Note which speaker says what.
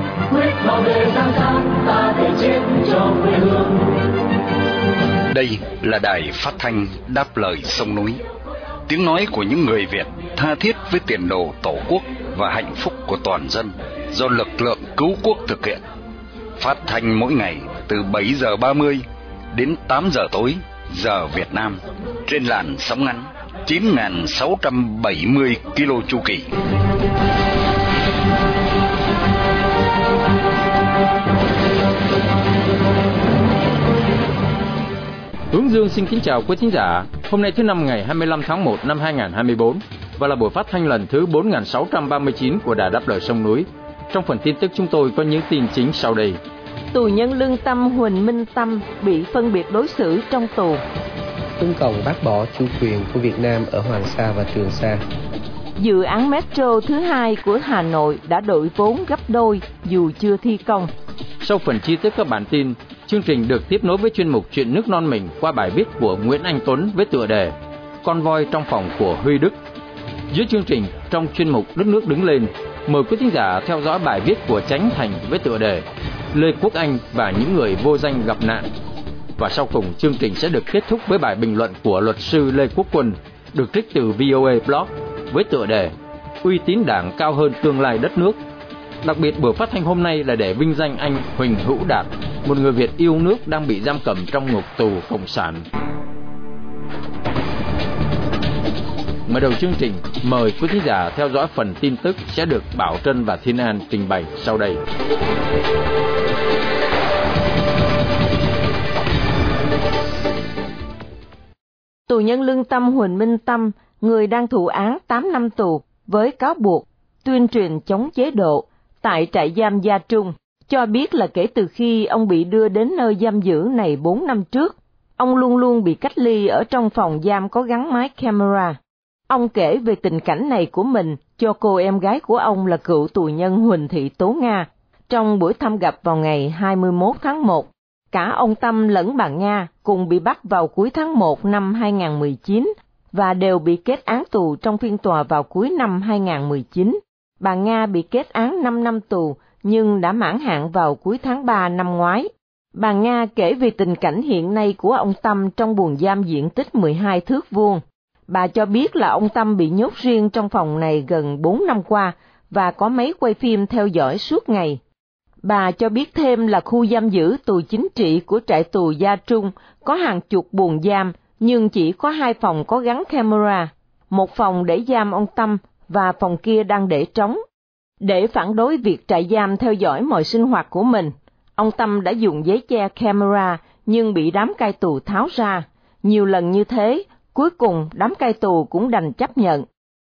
Speaker 1: quyết bảo vệ giang san ta thể chết cho quê hương.
Speaker 2: Đây là đài phát thanh đáp lời sông núi. Tiếng nói của những người việt tha thiết với tiền đồ tổ quốc và hạnh phúc của toàn dân do lực lượng cứu quốc thực hiện. Phát thanh mỗi ngày từ 7 giờ 30 đến 8 giờ tối, giờ Việt Nam, trên làn sóng ngắn. 9.670 km chu kỳ.
Speaker 3: Hướng Dương xin kính chào quý thính giả. Hôm nay thứ năm ngày 25 tháng 1 năm 2024 và là buổi phát thanh lần thứ 4639 của Đài Đáp Lời Sông Núi. Trong phần tin tức chúng tôi có những tin chính sau đây.
Speaker 4: Tù nhân lương tâm Huỳnh Minh Tâm bị phân biệt đối xử trong tù.
Speaker 5: Trung Cộng bác bỏ chủ quyền của Việt Nam ở Hoàng Sa và Trường Sa.
Speaker 4: Dự án metro thứ hai của Hà Nội đã đổi vốn gấp đôi dù chưa thi công.
Speaker 3: Sau phần chi tiết các bản tin, chương trình được tiếp nối với chuyên mục Chuyện nước non mình qua bài viết của Nguyễn Anh Tuấn với tựa đề Con voi trong phòng của Huy Đức. Dưới chương trình, trong chuyên mục Đất nước đứng lên, mời quý thính giả theo dõi bài viết của Tránh Thành với tựa đề Lê Quốc Anh và những người vô danh gặp nạn. Và sau cùng chương trình sẽ được kết thúc với bài bình luận của luật sư Lê Quốc Quân được trích từ VOA Blog với tựa đề Uy tín đảng cao hơn tương lai đất nước. Đặc biệt buổi phát thanh hôm nay là để vinh danh anh Huỳnh Hữu Đạt, một người Việt yêu nước đang bị giam cầm trong ngục tù cộng sản. Mở đầu chương trình, mời quý thính giả theo dõi phần tin tức sẽ được Bảo Trân và Thiên An trình bày sau đây.
Speaker 4: Tù nhân lương tâm Huỳnh Minh Tâm, người đang thụ án 8 năm tù với cáo buộc tuyên truyền chống chế độ tại trại giam Gia Trung, cho biết là kể từ khi ông bị đưa đến nơi giam giữ này 4 năm trước, ông luôn luôn bị cách ly ở trong phòng giam có gắn máy camera. Ông kể về tình cảnh này của mình cho cô em gái của ông là cựu tù nhân Huỳnh Thị Tố Nga trong buổi thăm gặp vào ngày 21 tháng 1. Cả ông Tâm lẫn bà Nga cùng bị bắt vào cuối tháng 1 năm 2019 và đều bị kết án tù trong phiên tòa vào cuối năm 2019. Bà Nga bị kết án 5 năm tù, nhưng đã mãn hạn vào cuối tháng 3 năm ngoái. Bà Nga kể về tình cảnh hiện nay của ông Tâm trong buồng giam diện tích 12 thước vuông. Bà cho biết là ông Tâm bị nhốt riêng trong phòng này gần 4 năm qua và có máy quay phim theo dõi suốt ngày. Bà cho biết thêm là khu giam giữ tù chính trị của trại tù Gia Trung có hàng chục buồng giam nhưng chỉ có hai phòng có gắn camera, một phòng để giam ông Tâm và phòng kia đang để trống. Để phản đối việc trại giam theo dõi mọi sinh hoạt của mình, ông Tâm đã dùng giấy che camera nhưng bị đám cai tù tháo ra. Nhiều lần như thế, cuối cùng đám cai tù cũng đành chấp nhận.